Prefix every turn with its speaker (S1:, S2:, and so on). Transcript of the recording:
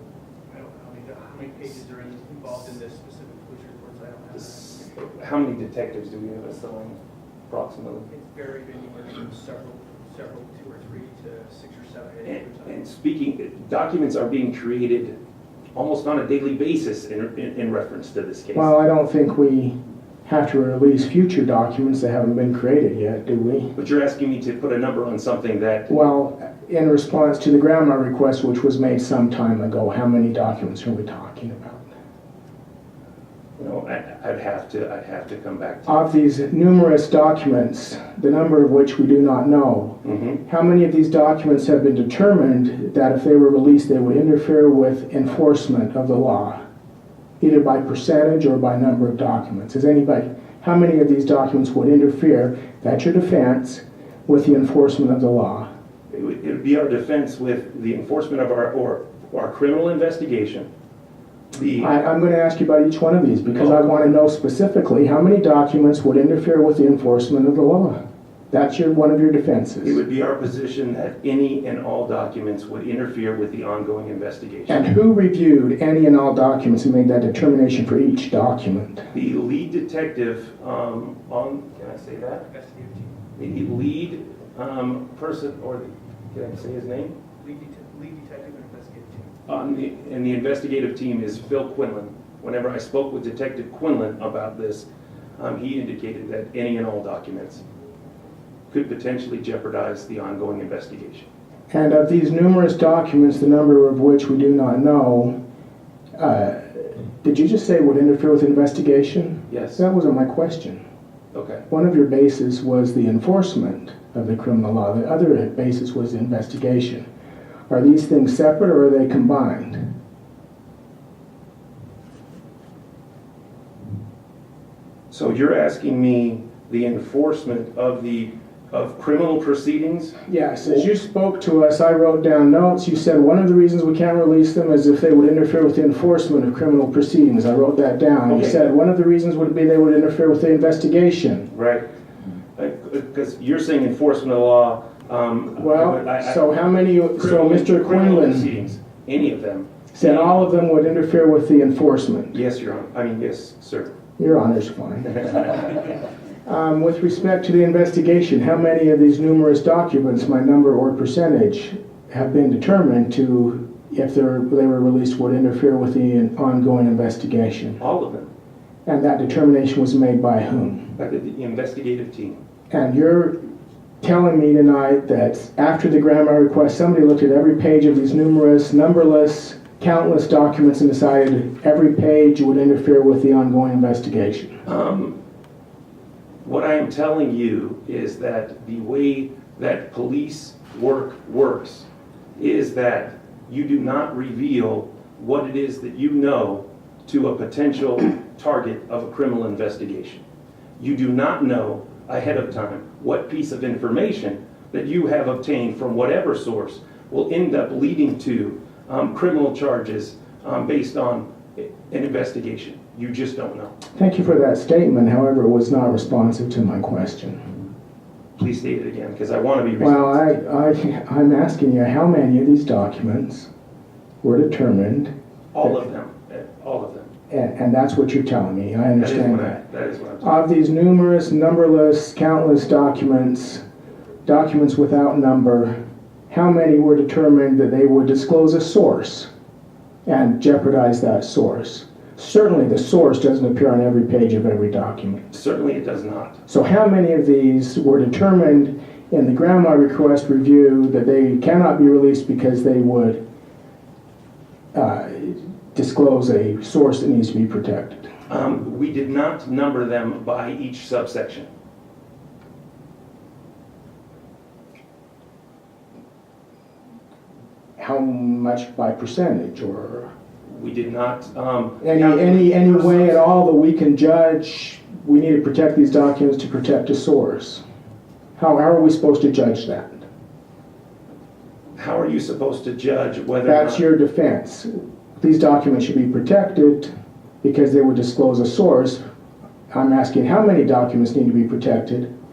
S1: know how many, how many pages are in- involved in this specific police reports, I don't have. that.
S2: This- How many detectives do we have assigned approximately?
S1: It's varied anywhere from several, several, two or three to six or seven, eight
S2: And,
S1: or something.
S2: and speaking, documents are being created almost on a daily basis in, in, in reference to this case.
S3: Well, I don't think we have to release future documents that haven't been created yet, do we?
S2: But you're asking me to put a number on something that,
S3: Well, in response to the grandma request, which was made some time ago, how many documents are we talking about?
S2: you know, I, I'd have to, I'd have to come back to.
S3: Of these numerous documents, the number of which we do not know,
S2: Mhm.
S3: how many of these documents have been determined that if they were released, they would interfere with enforcement of the law, either by percentage or by number of documents? Is anybody, how many of these documents would interfere, that's your defense, with the enforcement of the law?
S2: It would, it would be our defense with the enforcement of our, or, our criminal investigation. The,
S3: I, I'm going to ask you about each one of these because I want to know specifically how many documents would interfere with the enforcement of the law. That's your, one of your
S2: it
S3: defenses.
S2: would be our position that any and all documents would interfere with the ongoing investigation.
S3: And who reviewed any and all documents and made that determination for each document?
S2: The lead detective, um, on, can I say that?
S1: Investigative team,
S2: the lead um, person, or the, can I say his name?
S1: lead detective, lead detective and investigative team.
S2: On the, and the investigative team is Phil Quinlan. Whenever I spoke with Detective Quinlan about this, um, he indicated that any and all documents could potentially jeopardize the ongoing investigation.
S3: And of these numerous documents, the number of which we do not know, uh, did you just say would interfere with investigation?
S2: Yes,
S3: That wasn't my question.
S2: okay.
S3: One of your bases was the enforcement of the criminal law. The other basis was the investigation. Are these things separate or are they combined?
S2: So you're asking me the enforcement of the, of criminal proceedings?
S3: Yes, as you spoke to us, I wrote down notes. You said one of the reasons we can't release them is if they would interfere with the enforcement of criminal proceedings. I wrote that down. You
S2: Okay.
S3: said one of the reasons would be they would interfere with the investigation.
S2: Right. Because you're saying enforcement of the law. um,
S3: Well,
S2: I- I-
S3: so how many, so
S2: Criminal-
S3: Mr.
S2: criminal
S3: Quinlan
S2: proceedings, Any of them.
S3: said all of them would interfere with the enforcement.
S2: Yes, Your Honor. I mean, yes, sir.
S3: Your honor's fine. Um, With respect to the investigation, how many of these numerous documents, my number or percentage, have been determined to, if they're, they were released, would interfere with the ongoing investigation?
S2: All of them.
S3: And that determination was made by whom?
S2: By the the investigative team.
S3: And you're telling me tonight that after the grandma request, somebody looked at every page of these numerous, numberless, countless documents and decided every page would interfere with the ongoing investigation?
S2: Um, What I am telling you is that the way that police work works is that you do not reveal what it is that you know to a potential target of a criminal investigation. You do not know ahead of time what piece of information that you have obtained from whatever source will end up leading to um, criminal charges um, based on an investigation. You just don't know.
S3: Thank you for that statement, however, it was not responsive to my question.
S2: Please state it again, because I want to be.
S3: Well, I, I, I'm asking you, how many of these documents were determined?
S2: All of them, eh, all of them.
S3: And, and that's what you're telling me, I
S2: That is
S3: understand
S2: what I,
S3: that.
S2: that is what I'm talking.
S3: Of these numerous, numberless, countless documents, documents without number, how many were determined that they would disclose a source and jeopardize that source? Certainly, the source doesn't appear on every page of every document.
S2: Certainly it does not.
S3: So how many of these were determined in the grandma request review that they cannot be released because they would uh, disclose a source that needs to be protected?
S2: Um, we did not number them by each subsection.
S3: How much by percentage or
S2: We did not, um.
S3: any,
S2: count-
S3: any, any way at all that we can judge, we need to protect these documents to protect a source? How, how are we supposed to judge that?
S2: How are you supposed to judge whether or
S3: That's
S2: not-
S3: your defense. These documents should be protected because they would disclose a source. I'm asking how many documents need to be protected?